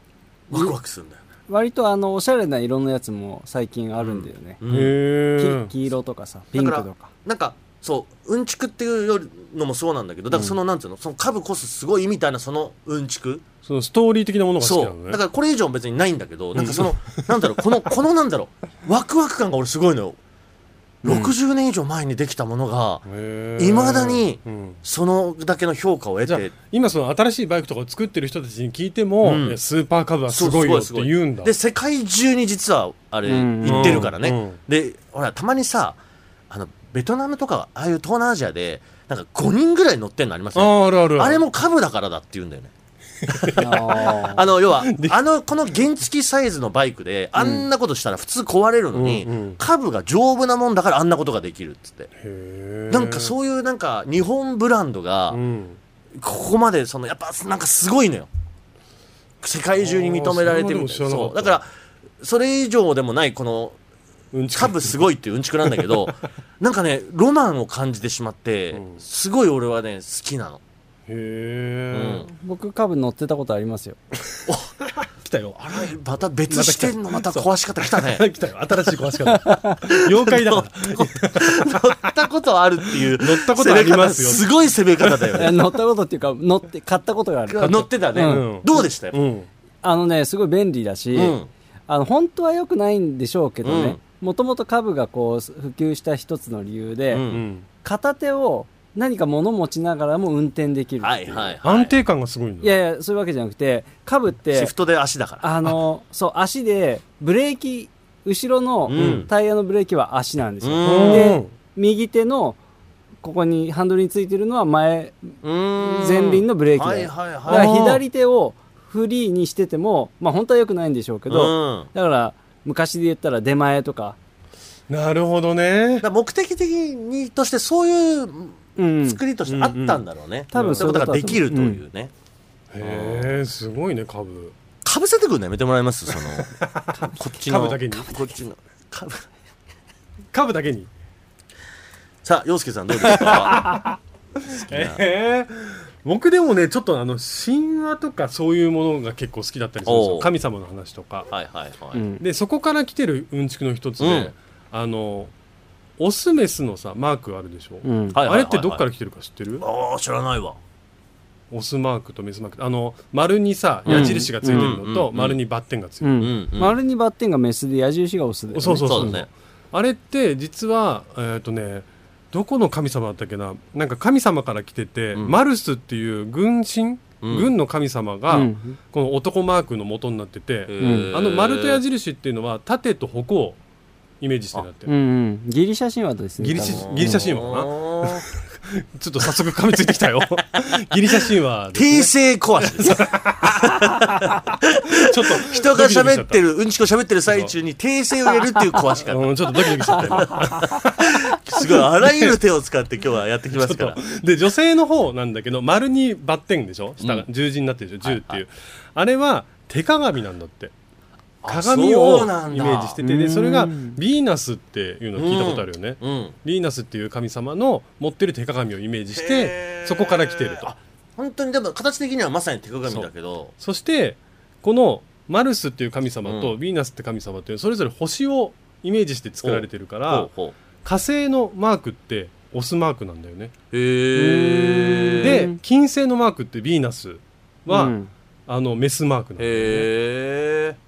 ワクワクするんだよね割とあのおしゃれな色のやつも最近あるんだよね、うへんえき黄色とかさピンクとかなんかそううんちくっていうよりのもそうなんだけどだからその、なんていうのその株こそすごいみたいなそのうんちくそのストーリー的なものが好きそなのうねだからこれ以上別にないんだけど、なんかそのなんだろうこのこのなんだろうワクワク感が俺すごいのよ、60年以上前にできたものがいいまだにうんそのだけの評価を得じゃあて今その新しいバイクとかを作ってる人たちに聞いても、うんいやスーパーカブはすごいよって言うんだで世界中に実はあれうん行ってるからね、うんでほらたまにさあのベトナムとかああいう東南アジアでなんか5人ぐらい乗ってんのありますあねーあるあるあれもも株だからだって言うんだよねああの要は あのこの原付サイズのバイクであんなことしたら普通壊れるのに、うんうんカブが丈夫なもんだからあんなことができるっつって、なんかうそういうなんか日本ブランドがんここまでそのやっぱなんかすごいのよ世界中に認められてるあーそれはでもそ知らなかったうだからそれ以上でもないこのうんちくカブすごいっていううんちくなんだけ どなんかねロマンを感じてしまってうんすごい俺はね好きなの、うへんえ、僕カブ乗ってたことありますよ来たよあらまた別視点のまた壊し方きたね 来たよ新しい壊し 方妖怪だから乗ったことあるっていう。乗ったことありますよすごい攻め方だよえ ね。乗ったことっていうか乗って買ったことがある乗ってたね。うんどうでしたよ。うんあのねすごい便利だし、うんあの本当は良くないんでしょうけどねもともと株がこう普及した一つの理由で、うんうん片手を何か物持ちながらも運転できるってはいいうはいはい。安定感がすごいんだいやいやそういうわけじゃなくて株っシてフトで足だから。あのそう足でブレーキ後ろのうんタイヤのブレーキは足なんですよ、うんで右手のここにハンドルについてるのは前前輪のブレーキだよはいはいだかはらい。左手をフリーにしててもまあ本当は良くないんでしょうけど、うんだから昔で言ったら出前とか、なるほどねだから目的的にとしてそういううん、作りとしてあったんだろうね。多分そういうことができるとそうだというね。へえすごいねカブかぶせてくるのやめてもらいますその、こっちの。株だけにこっちの。株カブだけにさあ、洋介さんどうですかええ僕でもねちょっとあの神話とかそういうものが結構好きだったりするんですおよう神様の話とかはいはいはうい。んでそこから来てるうんちくの一つで、うんあのオスメスのさマークあるでしょ、うはいはいんはいはいあれってどっから来てるか知ってるああ、知らないわ。オスマークとメスマークあの丸にさ矢印がついてるのうんうんうんとうん丸にバッテンがついてうる、んうんうん丸にバッテンがメスで矢印がオスで、そうそうそうだね。あれって実はえっ、とねどこの神様だったっけななんか神様から来てて、うんマルスっていう軍神、うん軍の神様が、うんこの男マークの元になってて、んあの丸と矢印っていうのは縦と矛をイメージしてなってうんるうん、ギリシャ神話とですねギリシ多分ギリシャ神話かちょっと早速噛みついてき たよギリシャ神話ですね訂正壊 しです。ちょっと人が喋ってる、る、うんちこ喋ってる最中に訂正をやるっていう壊 し方。うん、ちょっとドキドキしちゃったよすごい、あらゆる手を使って今日はやってきますちかょ っら。とで女性の方なんだけど丸にバッテンでしょ下がう十字になってるでしょ十っていう、あれは手鏡なんだってあ鏡をそうイメなんだージしててでそれがうヴんィーナスっていうの聞いたことあるよね、うん。ヴィーナスっていう神様の持ってる手鏡をイメージしへてーそこから来てるとあ本当に、でも形的にはまさに手鏡だけど。そしてこのマルスっていう神様うとヴィーナスって神様っていうそれぞれ星をイメージして作られてるかほらうほ火星のマークってオスマークなんだよねう。へえ。で金星のマークってヴィーナスは、うんあのメスマークなんだよねへえ。